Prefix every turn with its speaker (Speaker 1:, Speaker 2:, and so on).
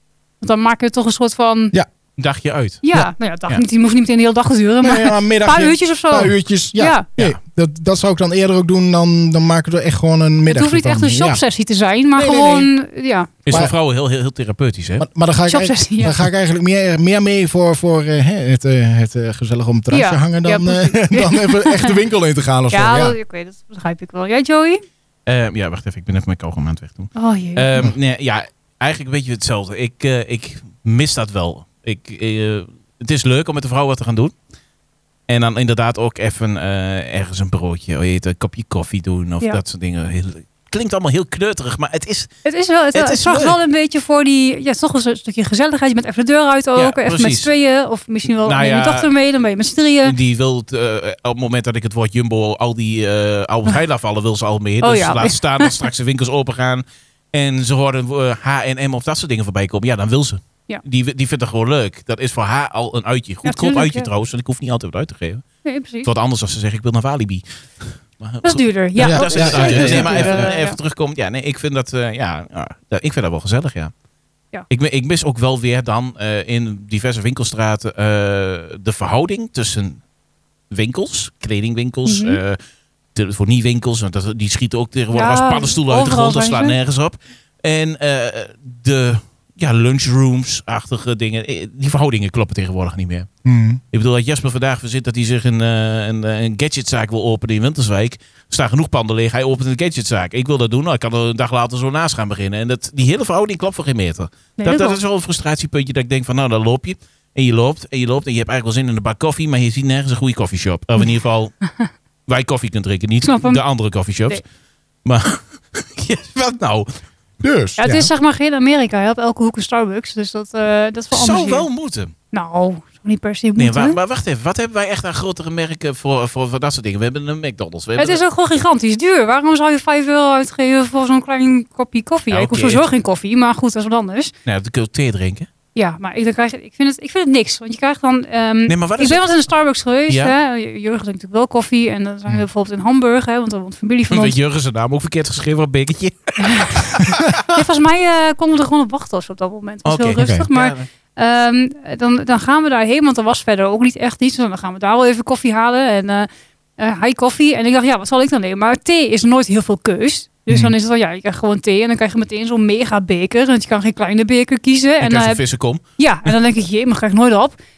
Speaker 1: dan maak je toch een soort van...
Speaker 2: Ja.
Speaker 3: Een dagje uit.
Speaker 1: Ja,
Speaker 2: Ja.
Speaker 1: nou ja, dag
Speaker 3: Ja.
Speaker 1: niet, die hoeft niet meteen de hele dag te duren. Maar
Speaker 2: Nee, maar
Speaker 1: een
Speaker 2: middag,
Speaker 1: paar uurtjes of zo.
Speaker 2: Een paar uurtjes, ja.
Speaker 1: Ja.
Speaker 2: Nee, dat, dat zou ik dan eerder ook doen. Dan, dan maken we er echt gewoon een
Speaker 1: het
Speaker 2: middag
Speaker 1: hoeft niet echt een shopsessie te zijn, maar
Speaker 2: Nee, nee,
Speaker 1: gewoon... Ja,
Speaker 3: Is
Speaker 2: Maar-
Speaker 3: voor vrouwen heel, heel, heel therapeutisch, hè?
Speaker 2: Maar, maar dan, ga ik,
Speaker 1: Shopsessie,
Speaker 2: eigenlijk-
Speaker 1: ja.
Speaker 2: dan ga ik eigenlijk meer, meer mee voor, voor eh, hè, het, eh, het eh, gezellig om het terrasje
Speaker 1: Ja.
Speaker 2: hangen dan,
Speaker 1: Ja,
Speaker 2: eh,
Speaker 1: precies.
Speaker 2: dan even echt de winkel in te gaan of
Speaker 1: ja,
Speaker 2: zo.
Speaker 1: wel,
Speaker 2: Ja.
Speaker 1: oké, dat begrijp ik wel. Jij, Joey?
Speaker 3: Eh, ja, wacht even. Ik ben even mijn kogel aan het wegdoen.
Speaker 1: Oh jee.
Speaker 3: Ehm, nee, ja, eigenlijk een beetje hetzelfde. Ik, eh, ik mis dat wel. Ik, eh, het is leuk om met de vrouw wat te gaan doen. En dan inderdaad ook even eh, ergens een broodje eten, een kopje koffie doen of
Speaker 1: Ja.
Speaker 3: dat soort dingen. Heel, klinkt allemaal heel kneuterig, maar het is...
Speaker 1: het is wel, het,
Speaker 3: het
Speaker 1: het
Speaker 3: is
Speaker 1: zorgt
Speaker 3: leuk.
Speaker 1: wel een beetje voor die, ja, toch een stukje gezelligheid. Je bent even de deur uit ook,
Speaker 3: Ja,
Speaker 1: even met
Speaker 3: precies.
Speaker 1: z'n tweeën. Of misschien wel
Speaker 3: Nou
Speaker 1: neem je
Speaker 3: ja.
Speaker 1: dochter mee, dan ben je met z'n drieën.
Speaker 3: Die wil, eh, op het moment dat ik het woord Jumbo al die eh Albert Heijn afvallen, wil ze al meer.
Speaker 1: Oh
Speaker 3: dus
Speaker 1: ja.
Speaker 3: laat staan dat straks de winkels open gaan en ze horen eh, H&M of dat soort dingen voorbij komen. Ja, dan wil ze.
Speaker 1: Ja.
Speaker 3: Die, die vindt het gewoon leuk. Dat is voor haar al een uitje. Goedkoop
Speaker 1: tuurlijk,
Speaker 3: uitje
Speaker 1: ja.
Speaker 3: trouwens, want ik hoef niet altijd wat uit te geven.
Speaker 1: Nee, precies.
Speaker 3: Het wordt anders als ze zeggen, ik wil naar Walibi. Maar-
Speaker 1: Dat is duurder. Ja,
Speaker 2: Ja,
Speaker 3: Dat is
Speaker 2: ja,
Speaker 3: het
Speaker 2: ja,
Speaker 3: uitje.
Speaker 2: ja, ja.
Speaker 3: Nee, maar even,
Speaker 1: Ja, ja.
Speaker 3: even terugkomt. Ja, nee, ik vind dat, eh, ja, ja, dat- ik vind dat wel gezellig, ja.
Speaker 1: Ja.
Speaker 3: Ik, mi- ik mis ook wel weer dan eh, in diverse winkelstraten eh, de verhouding tussen winkels, kledingwinkels,
Speaker 1: Mhm.
Speaker 3: eh, telefoniewinkels. Want dat, die schieten ook tegenwoordig
Speaker 1: Ja,
Speaker 3: als paddenstoelen uit de
Speaker 1: overal
Speaker 3: grond. Dat
Speaker 1: zijn
Speaker 3: slaat
Speaker 1: ze.
Speaker 3: nergens op. En eh, de ja, lunchrooms-achtige dingen, eh, die verhoudingen kloppen tegenwoordig niet meer.
Speaker 2: Hmm.
Speaker 3: Ik bedoel, dat Jasper vandaag verzint dat hij zich een, eh, een, eh, een gadgetzaak wil openen in Winterswijk. Er staan genoeg panden leeg, hij opent een gadgetzaak. Ik wil dat doen, nou, ik kan er een dag later zo naast gaan beginnen. En dat, die hele verhouding klopt voor geen meter.
Speaker 1: Nee, dat
Speaker 3: dat, dat
Speaker 1: klopt.
Speaker 3: is wel een frustratiepuntje dat ik denk van, nou, dan loop je. En je loopt, en je loopt, en je hebt eigenlijk wel zin in een bak koffie, maar je ziet nergens een goede koffieshop. Of in ieder geval, waar je koffie kunt drinken, niet
Speaker 1: Snap hem.
Speaker 3: de andere koffieshops.
Speaker 1: Nee.
Speaker 3: Maar, Ja, wat nou?
Speaker 2: Dus,
Speaker 1: Ja, het is zeg maar geen Amerika. hè. Op elke hoek een Starbucks. Dus dat, eh, dat is wel anders.
Speaker 3: Zou
Speaker 1: hier.
Speaker 3: wel moeten.
Speaker 1: Nou, zou niet per se
Speaker 3: Nee,
Speaker 1: moeten.
Speaker 3: maar, maar wacht even, wat hebben wij echt aan grotere merken voor, voor, voor dat soort dingen? We hebben een McDonald's. We
Speaker 1: het
Speaker 3: hebben
Speaker 1: is ook gewoon gigantisch duur. Waarom zou je 5 euro uitgeven voor zo'n klein kopje koffie?
Speaker 3: Ja,
Speaker 1: Ik hoef
Speaker 3: oké.
Speaker 1: sowieso geen koffie, maar goed, dat is wat anders.
Speaker 3: Nou, dan kun je ook thee drinken.
Speaker 1: Ja, maar ik, dan krijg, ik, vind het, ik vind het niks. Want je krijgt dan... ehm,
Speaker 3: Nee, maar wat
Speaker 1: ik ben
Speaker 3: is het?
Speaker 1: wel eens in een Starbucks geweest.
Speaker 3: Ja.
Speaker 1: hè. Jurgen drinkt natuurlijk wel koffie. En dan zijn we
Speaker 2: Hm.
Speaker 1: bijvoorbeeld in Hamburg. Hè, want dan woont familie van
Speaker 3: Weet
Speaker 1: ons.
Speaker 3: Jurgen zijn naam ook verkeerd geschreven op bekertje?
Speaker 1: Ja, volgens mij eh, konden we er gewoon op wachten als we op dat moment. Het was
Speaker 3: Oké,
Speaker 1: heel rustig.
Speaker 2: oké.
Speaker 1: Maar Ehm, dan, dan gaan we daarheen, want er was verder ook niet echt iets. Dus dan gaan we daar wel even koffie halen en eh eh, high koffie. En ik dacht, ja, wat zal ik dan nemen? Maar thee is nooit heel veel keus. Dus
Speaker 2: Mhm.
Speaker 1: dan is het wel, ja, je krijgt gewoon thee en dan krijg je meteen zo'n mega beker. Want je kan geen kleine beker kiezen.
Speaker 3: en
Speaker 1: En dan,
Speaker 3: krijg je
Speaker 1: heb,
Speaker 3: vissen kom.
Speaker 1: ja, en dan denk ik, jee, maar krijg ik nooit op.